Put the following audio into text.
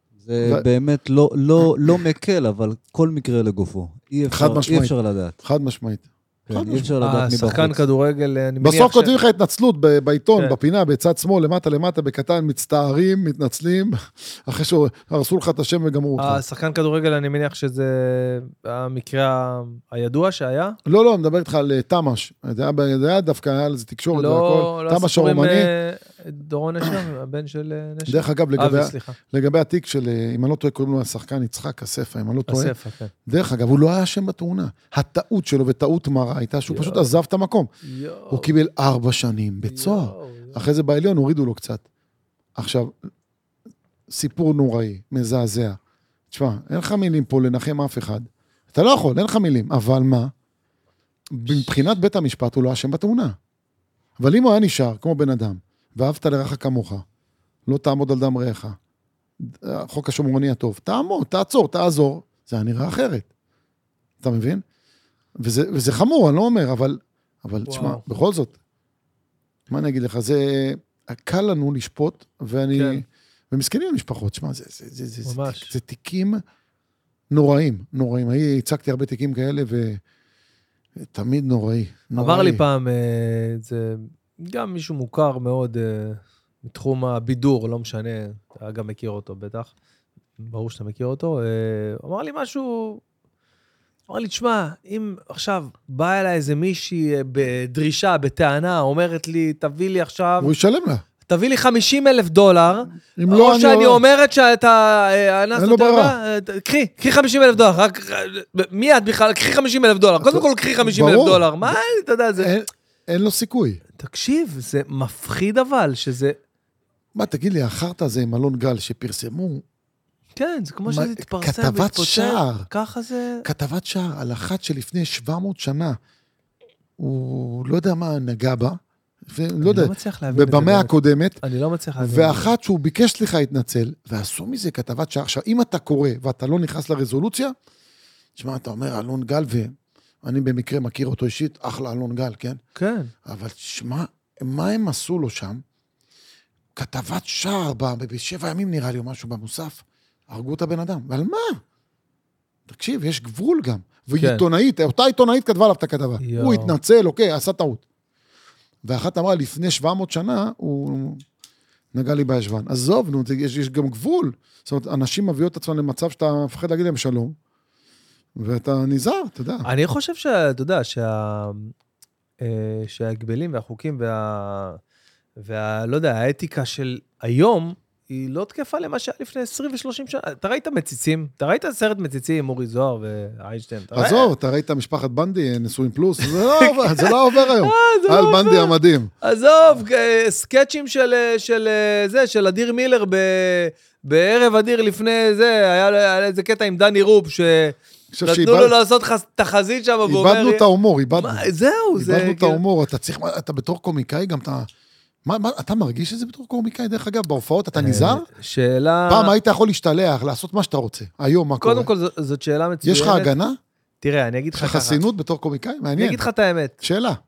זה ו- באמת לא, לא, לא מקל, אבל כל מקרה לגופו. אי אפשר, חד משמעית. אי אפשר לדעת. חד משמעית. כן, חד אי אפשר אה, לדעת השחקן מבחוץ. כדורגל, אני מניח בסוף ש- כותבים לך התנצלות ב- בעיתון, כן. בפינה, בצד שמאל, למטה למטה, בקטן, מצטערים, מתנצלים, אחרי שהרסו לך את השם וגמרו אותך. השחקן כדורגל, אני מניח שזה המקרה ה- הידוע שהיה. לא, לא, אני מדבר איתך על אה, תמ"ש. זה היה, ב- זה היה דווקא, היה על זה תקשורת לא, והכל. לא תמ"ש הסיפור עם הרומני. אה, דורון נשר, הבן של אה, נשר. דרך אגב, לגבי, אבי, סליחה. לגבי התיק של, אה, אם אני לא טועה, קוראים לו השחקן יצחק אספה, אם אני לא טועה. אסף, כן. דרך אגב, הוא לא היה אשם בתאונה. הטעות שלו, וטעות מרה, הייתה שהוא יואו. פשוט עזב את המקום. יואו, הוא קיבל ארבע שנים בית סוהר. יואו, יואו. אחרי זה בעליון הורידו לו קצת. עכשיו, סיפור נוראי, מזעזע. תשמע, אין לך מילים פה לנחם אף אחד. אתה לא יכול, אין לך מילים. אבל מה? מבחינת בית המשפט הוא לא אשם בתאונה. אבל אם הוא היה נשאר כמו בן אדם, ואהבת לרעך כמוך, לא תעמוד על דם רעך, החוק השומרוני הטוב, תעמוד, תעצור, תעזור, זה היה נראה אחרת. אתה מבין? וזה, וזה חמור, אני לא אומר, אבל, אבל תשמע, וואו. בכל זאת, מה אני אגיד לך, זה... קל לנו לשפוט, ואני... כן. כן. ומסכנים המשפחות, שמע, זה, זה, זה, זה, זה, ממש. זה תיקים נוראים, נוראים. אני הצגתי הרבה תיקים כאלה, ו... תמיד נוראי. נוראי. אמר לי פעם, אה, זה גם מישהו מוכר מאוד אה, מתחום הבידור, לא משנה, אתה גם מכיר אותו בטח, ברור שאתה מכיר אותו, אה, אמר לי משהו, אמר לי, תשמע, אם עכשיו באה אליי איזה מישהי אה, בדרישה, בטענה, אומרת לי, תביא לי עכשיו, הוא ישלם לה. תביא לי 50 אלף דולר, אם או לא, אני... שאני הורג. אומרת שאתה אה, אנס אין לו אותה, ברירה. אה, ת- קחי, קחי 50 אלף דולר, רק, מי את בכלל? קחי 50 אלף דולר, קודם כל קחי 50 אלף ברור. דולר, מה, אתה יודע, זה... אין, אין לו סיכוי. תקשיב, זה מפחיד אבל, שזה... מה, תגיד לי, החרטא הזה עם אלון גל שפרסמו כן, זה כמו מה, שזה התפרסם כתבת והתפוצץ. שער. לא ככה זה... כתבת שער על אחת שלפני 700 שנה, הוא לא יודע מה נגע בה, אני לא ולא יודע, מצליח להבין את זה. במאה באמת. הקודמת, אני לא מצליח להבין. את זה. ואחת שהוא ביקש סליחה התנצל, ועשו מזה כתבת שער. עכשיו, אם אתה קורא ואתה לא נכנס לרזולוציה, תשמע, אתה אומר אלון גל, ואני במקרה מכיר אותו אישית, אחלה אלון גל, כן? כן. אבל תשמע, מה הם עשו לו שם? כתבת שער ב- ב- בשבע ימים נראה לי, או משהו במוסף, הרגו את הבן אדם. ועל מה? תקשיב, יש גבול גם. ועיתונאית, אותה עיתונאית כתבה עליו את הכתבה. יואו. הוא התנצל, אוקיי, עשה טעות. ואחת אמרה, לפני 700 שנה, הוא נגע לי בישבן. עזוב, נו, זה- יש, יש גם גבול. זאת אומרת, אנשים מביאות את עצמם למצב שאתה מפחד להגיד להם שלום, ואתה נזהר, אתה יודע. אני חושב שאתה יודע, שה... אה, שההגבלים והחוקים וה... וה... לא יודע, האתיקה של היום, היא לא תקפה למה שהיה לפני 20 ו-30 שנה. אתה ראית מציצים? אתה ראית סרט מציצים עם אורי זוהר ואיינשטיין? אתה עזוב, אתה ראית משפחת בנדי, אה, נשואים פלוס, זה לא עובר- זה לא עובר היום. ראית? עזוב, על בנדי המדהים. עזוב, אה, סקצ'ים של, אה, של אה, זה, של אדיר מילר ב... בערב אדיר לפני זה, היה לו- היה לו איזה קטע עם דני רופ, שנתנו אני חושב לו שאיבד- לעשות חס- תחזית שם, והוא אומר... איבדנו את ההומור, איבדנו. מה, זהו, זה... איבדנו את כאילו- ההומור, אתה צריך, מה, אתה בתור קומיקאי גם אתה... מה, מה, אתה מרגיש את זה בתור קומיקאי? דרך אגב, בהופעות אתה נזהר? אה, שאלה... פעם היית יכול להשתלח, לעשות מה שאתה רוצה. היום, מה קורה? קודם כל, זו- זאת שאלה מצוינת. יש לך הגנה? תראה, אני אגיד לך יש ככה. לך חסינות בתור קומיקאי? אני מעניין. אגיד לך את האמת. שאלה.